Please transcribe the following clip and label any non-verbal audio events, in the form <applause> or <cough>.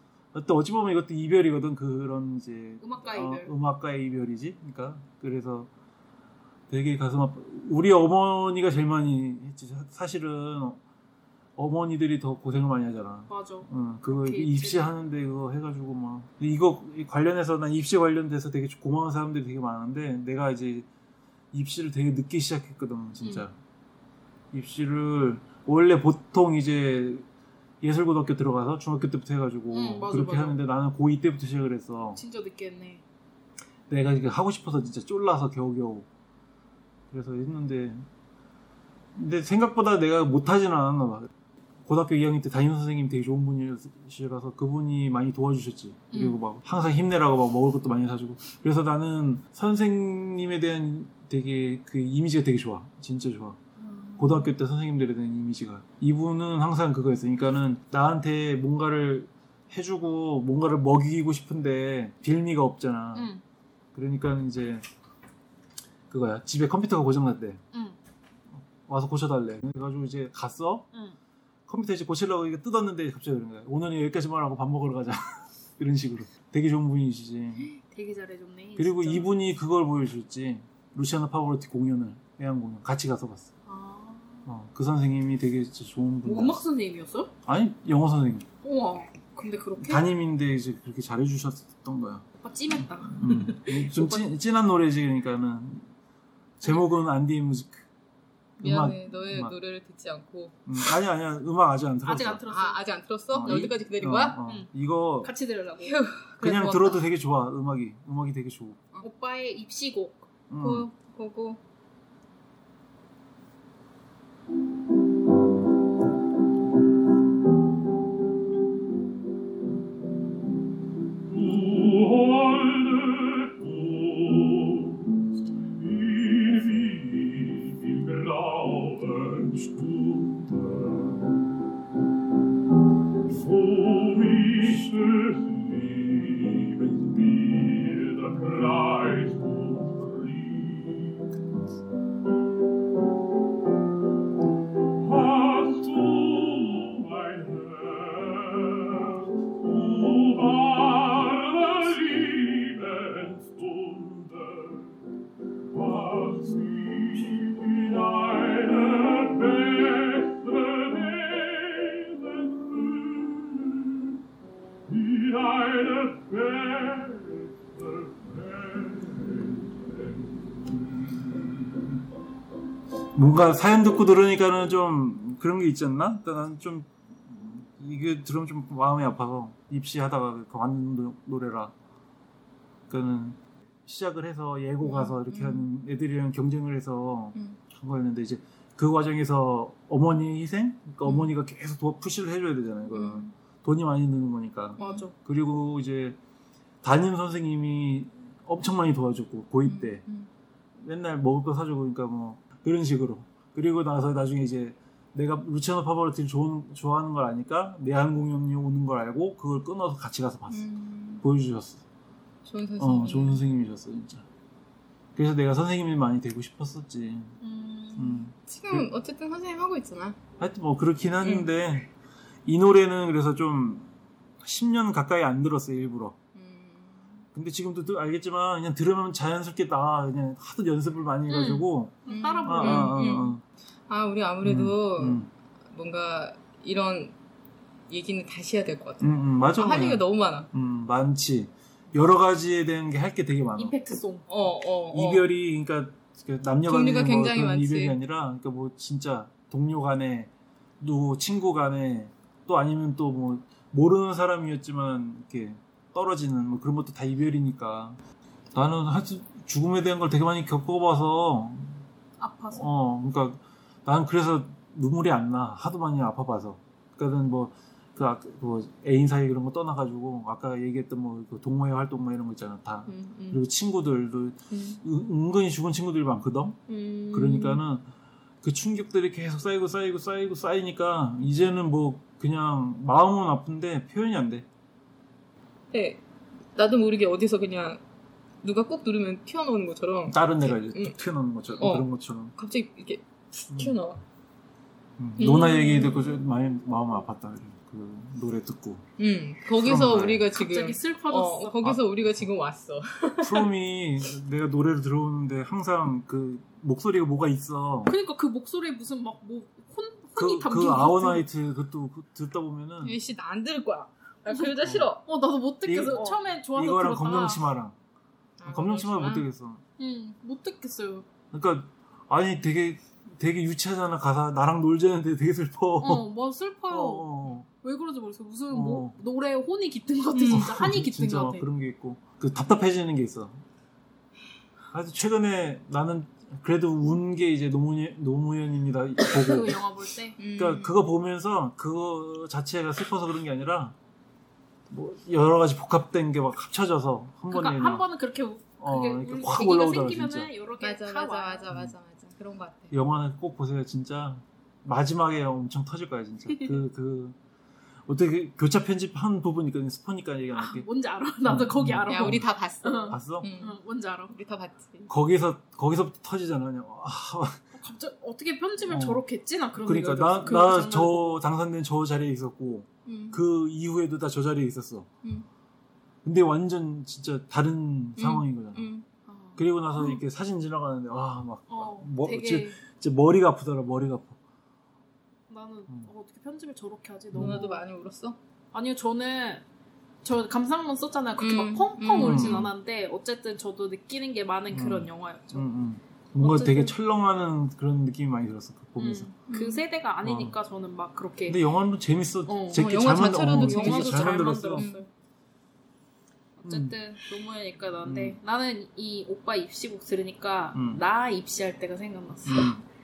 어. 또 어찌 보면 이것도 이별이거든 그런 이제 음악가의 어, 이별. 음악가의 이별이지. 그러니까 그래서 되게 가슴 아파. 우리 어머니가 제일 많이 했지. 사- 사실은 어머니들이 더 고생을 많이 하잖아. 맞아. 응, 그거 입시하는데 그거 해가지고 막 이거 관련해서 난 입시 관련돼서 되게 고마운 사람들이 되게 많은데 내가 이제 입시를 되게 늦게 시작했거든 진짜 입시를 원래 보통 이제 예술고등학교 들어가서 중학교 때부터 해가지고 응, 맞아, 그렇게 맞아. 하는데 나는 고2 때부터 시작을 했어 진짜 늦게 했네. 내가 이게 하고 싶어서 진짜 쫄라서 겨우겨우 그래서 했는데 근데 생각보다 내가 못하지는 않았나 봐 고등학교 2학년 때 담임 선생님 되게 좋은 분이시라서 그분이 많이 도와주셨지. 그리고 음. 막 항상 힘내라고 막 먹을 것도 많이 사주고. 그래서 나는 선생님에 대한 되게 그 이미지가 되게 좋아. 진짜 좋아. 고등학교 때 선생님들에 대한 이미지가. 이분은 항상 그거였어 그러니까는 나한테 뭔가를 해주고 뭔가를 먹이고 싶은데 빌미가 없잖아. 응. 그러니까 이제 그거야. 집에 컴퓨터가 고장났대. 응. 와서 고쳐달래. 그래가지고 이제 갔어. 응. 컴퓨터 이제 고치려고 이게 뜯었는데 갑자기 그런 거야 오늘은 여기까지만 하고 밥 먹으러 가자 <laughs> 이런 식으로 되게 좋은 분이시지 되게 잘해줬네. 그리고 진짜. 이분이 그걸 보여줬지 루시아나 파보로티 공연을 애완 공연 같이 가서 봤어 아. 어, 그 선생님이 되게 진짜 좋은 분뭐 음악 선생님이었어? 아니 영어 선생님 우와. 근데 그렇게? 담임인데 이제 그렇게 잘해주셨던 거야 오빠 찜했다. 음. 좀 찐, 찐한 노래지 그러니까는 제목은 안디 뮤직 미안해. 너의 음악. 노래를 듣지 않고. 음, 아니야 아니야 음악 아직 안 들었어 아직 안 들었어. 아, 아직 안 들었어? 어, 어디까지 기다린 어, 거야? 어. 응. 이거 같이 들으려고. <laughs> 휴. 그냥 그래, 들어도. 되게 좋아 음악이 음악이 되게 좋아 오빠의 입시곡. 음. 고, 고고. 뭔가 사연 듣고 들으니까는 좀 그런 게 있지 않나? 나는 좀 이게 들으면 좀 마음이 아파서 입시하다가 노- 노래라. 그러니까는 시작을 해서 예고 가서 이렇게 하는 애들이랑 경쟁을 해서 음. 한 거였는데 이제 그 과정에서 어머니 희생? 그러니까 음. 어머니가 계속 도- 푸시를 해줘야 되잖아요. 이거는 음. 돈이 많이 드는 거니까. 맞아. 그리고 이제 담임 선생님이 엄청 많이 도와줬고 고2 때 음. 맨날 먹을 거 사주고 그러니까 뭐 그런 식으로 그리고 나서 나중에 이제 내가 루치아노 파바로티를 좋은, 좋아하는 걸 아니까 내한 공연이 오는 걸 알고 그걸 끊어서 같이 가서 봤어 음. 보여주셨어 좋은 선생님. 어 좋은 선생님이셨어 진짜 그래서 내가 선생님이 많이 되고 싶었었지 음. 음. 지금 어쨌든 선생님 하고 있잖아. 하여튼 뭐 그렇긴 하는데 이 노래는 그래서 좀 10년 가까이 안 들었어요 일부러 음. 근데 지금도 또 알겠지만 그냥 들으면 자연스럽게 나 그냥 하도 연습을 많이 해가지고 음. 따라 아, 부르는. 아, 아, 음. 아. 아 우리 아무래도 음, 뭔가 이런 얘기는 다시 해야 될 것 같아. 음, 음, 맞아. 할 얘기가 너무 많아. 음, 많지. 여러 가지에 대한 게 할 게 되게 많아. 임팩트송. 어, 어, 어. 이별이 그러니까 그 남녀 간의 뭐 굉장히 그런 많지. 이별이 아니라 그러니까 뭐 진짜 동료 간에 또 친구 간에 또 아니면 또 뭐 모르는 사람이었지만 이렇게 떨어지는 뭐 그런 것도 다 이별이니까. 나는 하여튼 죽음에 대한 걸 되게 많이 겪어봐서. 아파서. 어 그러니까 난 그래서 눈물이 안 나. 하도 많이 아파봐서. 그러니까는 뭐 그 아, 뭐 애인 사이 그런 거 떠나가지고 아까 얘기했던 뭐 그 동호회 활동 뭐 이런 거 있잖아 다. 음, 음, 그리고 친구들도 음, 은- 은근히 죽은 친구들이 많거든? 음. 그러니까는 그 충격들이 계속 쌓이고 쌓이고 쌓이고 쌓이니까 이제는 뭐 그냥 마음은 아픈데 표현이 안 돼. 네, 나도 모르게 어디서 그냥 누가 꾹 누르면 튀어나오는 것처럼 다른 데가 이제 음. 툭 튀어나오는 것처럼 어. 그런 것처럼. 갑자기 이렇게 음. 튀어나와. 음. 음. 노나 얘기 듣고 좀 많이 마음 아팠다. 그래. 그 노래 듣고 음, 거기서 우리가 갑자기 지금 슬퍼졌어. 어, 거기서 우리가 지금 왔어. <laughs> 프롬이 내가 노래를 들어오는데 항상 그 목소리가 뭐가 있어. 그러니까 그 목소리에 무슨 막뭐 혼, 혼이 그, 담긴 그것 같은- 아워나이트 그것도 그- 듣다 보면은 예씨 나 안 들을 거야. 나그 여자 싫어. 어 나도 못 듣겠어. 이거- 처음에 좋아서 이거랑 들었다가 검정 치마랑 아, 검정 치마 못 그렇구나. 되겠어. 응, 못 듣겠어요. 그러니까 아니 되게 되게 유치하잖아 가사 나랑 놀자는데 되게 슬퍼. 어, 뭐 슬퍼요. 어, 어. 왜 그런지 모르겠어. 무슨 어. 뭐 노래에 혼이 깃든 것 같아. 음. <laughs> 진짜 한이 깃든 진짜 것 막 같아. 그런 게 있고 그 답답해지는 게 있어. 아주 최근에 나는 그래도 운 게 이제 노무현 노무현입니다 보고 그 영화 볼 때. 음. 그러니까 그거 보면서 그거 자체가 슬퍼서 그런 게 아니라 뭐 여러 가지 복합된 게 막 합쳐져서 한 번에 그러니까 그냥 한 번은 그렇게 우- 어, 그게 이렇게 울- 확 올라오더라, 진짜. 개 맞아 다 맞아 와요. 맞아 맞아 맞아 그런 것 같아. 영화는 꼭 보세요 진짜 마지막에 엄청 터질 거야 진짜 그 그 어떻게 교차 편집한 부분이니까 스포니까 얘기 안 아, 할게 뭔지 알아. <laughs> 나도 음. 거기 알아. 야 우리 다 봤어. 어. 봤어? 응. 응, 뭔지 알아. 우리 다 봤지. 거기서 거기서부터 터지잖아 그냥 아, 갑자기 어떻게 편집을 어. 저렇게 했지? 나 그런 그러니까 생각이 나 들었어. 그나 장면 저 당선된 저 자리에 있었고 음. 그 이후에도 다 저 자리에 있었어. 음. 근데 완전 진짜 다른 상황인 거잖아. 음. 어. 그리고 나서 이렇게 사진 지나가는데 와막 어, 뭐, 되게 진짜 머리가 아프더라 머리가 아파. 나는 음. 어, 어떻게 편집을 저렇게 하지? 너무 누나도 많이 울었어? 아니요 저는 저 감상문 썼잖아요. 그렇게 음, 막 펑펑 음. 울진 음. 않았는데 어쨌든 저도 느끼는 게 많은 음. 그런 영화였죠. 응, 응. 뭔가 어쨌든- 되게 철렁하는 그런 느낌이 많이 들었어 그거 보면서. 음. 그 음. 세대가 아니니까 저는 막 그렇게 근데 영화는 재밌어. 어. 제- 어, 잘 영화 만- 자체로도 어, 재밌어. 영화도 잘 잘 만들었어. 만들었어요. 어쨌든 노무현이니까 나는데 음. 나는 이 오빠 입시곡 들으니까 음. 나 입시할 때가 생각났어. 음.